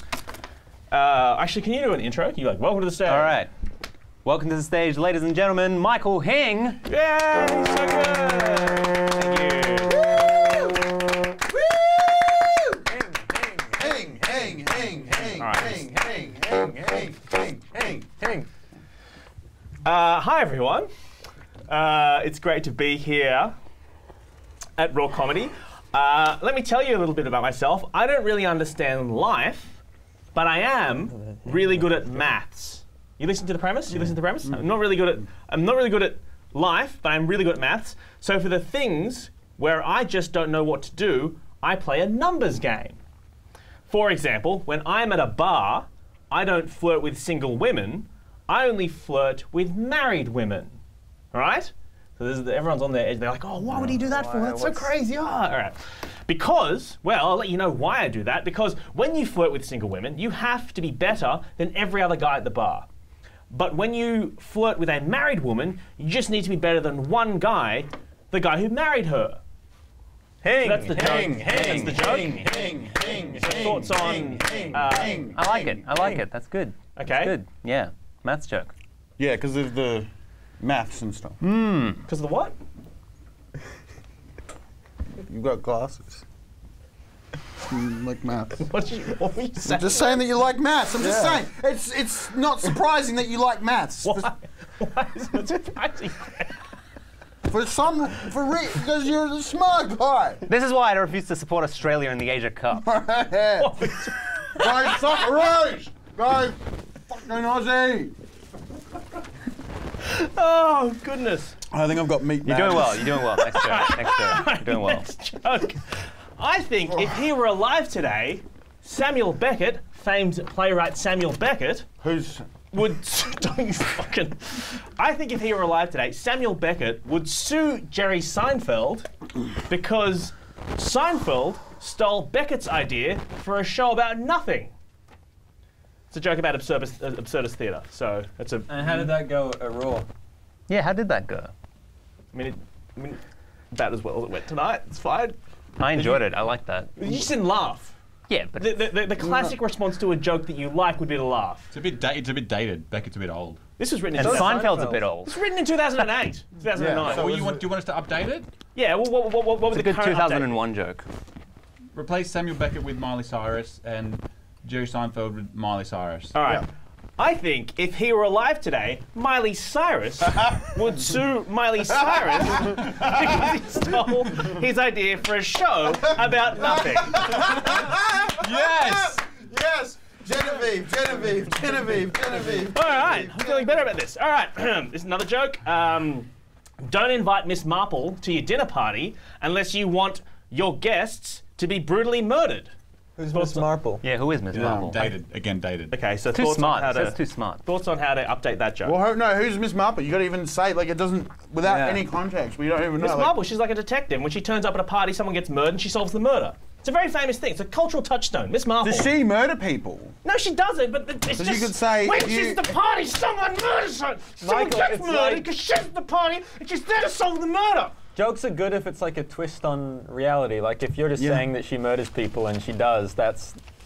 Uh, actually, can you do an intro? Can you like, welcome to the stage? All right. Welcome to the stage, ladies and gentlemen, Michael Hing. Yay, so Uh, hi, everyone. Uh, it's great to be here at Raw Comedy. Uh, let me tell you a little bit about myself. I don't really understand life, but I am really good at maths. You listen to the premise? You listen to the premise? I'm not really good at. I'm not really good at life, but I'm really good at maths. So for the things where I just don't know what to do, I play a numbers game. For example, when I'm at a bar, I don't flirt with single women. I only flirt with married women. All right? So this is everyone's on their edge. They're like, oh, why would he do that for? That's so crazy. Oh. All right. Because, well, I'll let you know why I do that. Because when you flirt with single women, you have to be better than every other guy at the bar. But when you flirt with a married woman, you just need to be better than one guy, the guy who married her. Hang. That's the joke. Hang, That's the joke. hang, hang, hang, hang, thoughts on, hang, hang, uh, hang, I like hang, it. I like hang. it. That's good. Okay. That's good. Yeah. Maths joke. Yeah, because of the maths and stuff. Hmm. Because of the what? You've got glasses. You like maths. What, did you, what were you saying? I'm just saying that you like maths. I'm just saying. It's it's not surprising that you like maths. Why? Why is it surprising? For some, for re- because you're the smart guy. This is why I refuse to support Australia in the Asia Cup. Guys, Socceroos! Guys, fucking Aussie! Oh goodness. I think I've got meat. You're doing well. You're doing well. Next joke. Next joke. You're doing well. Next joke. I think if he were alive today, Samuel Beckett, famed playwright Samuel Beckett, Who's would don't fucking. I think if he were alive today, Samuel Beckett would sue Jerry Seinfeld because Seinfeld stole Beckett's idea for a show about nothing. It's a joke about absurdist, uh, absurdist theatre. So it's a. And how did that go at Raw? Yeah, how did that go? I mean, it, I mean, about as well as it went tonight. It's fine. I enjoyed it. I like that. You just didn't laugh. Yeah, but The, the, the, the classic response to a joke that you like would be to laugh. It's a bit. Da- it's a bit dated. Beckett's a bit old. This was written in. and 2000 Seinfeld's a bit old. It's written in 2008, 2009. So you want? Do you want us to update it? yeah. Well, what, what, what, what was a the good current update? 2001 joke. Replace Samuel Beckett with Miley Cyrus and Jerry Seinfeld with Miley Cyrus. All right. I think if he were alive today, Miley Cyrus would sue Miley Cyrus because he stole his idea for a show about nothing. Yes. Yes! Genevieve, Genevieve, Genevieve, Genevieve. All right, I'm feeling better about this. All right, this is another joke. Um, don't invite Miss Marple to your dinner party unless you want your guests to be brutally murdered. Who's Miss Marple? Yeah, who is Miss Marple? Dated again. Dated. Okay, so Too thoughts smart. on how That's to too smart. thoughts on how to update that joke. Well, who, no, who's Miss Marple? You got to even say like it doesn't without Yeah. any context. We don't even know. Miss like- Marple, she's like a detective. When she turns up at a party, someone gets murdered, and she solves the murder. It's a very famous thing. It's a cultural touchstone. Miss Marple. Does she murder people? No, she doesn't. But th- it's So just you could say when if she's at the party, someone murders her. Someone Michael, gets it's murdered like- because she's at the party and she's there to solve the murder. Jokes are good if it's like a twist on reality. Like if you're just Yeah. saying that she murders people and she does, that's,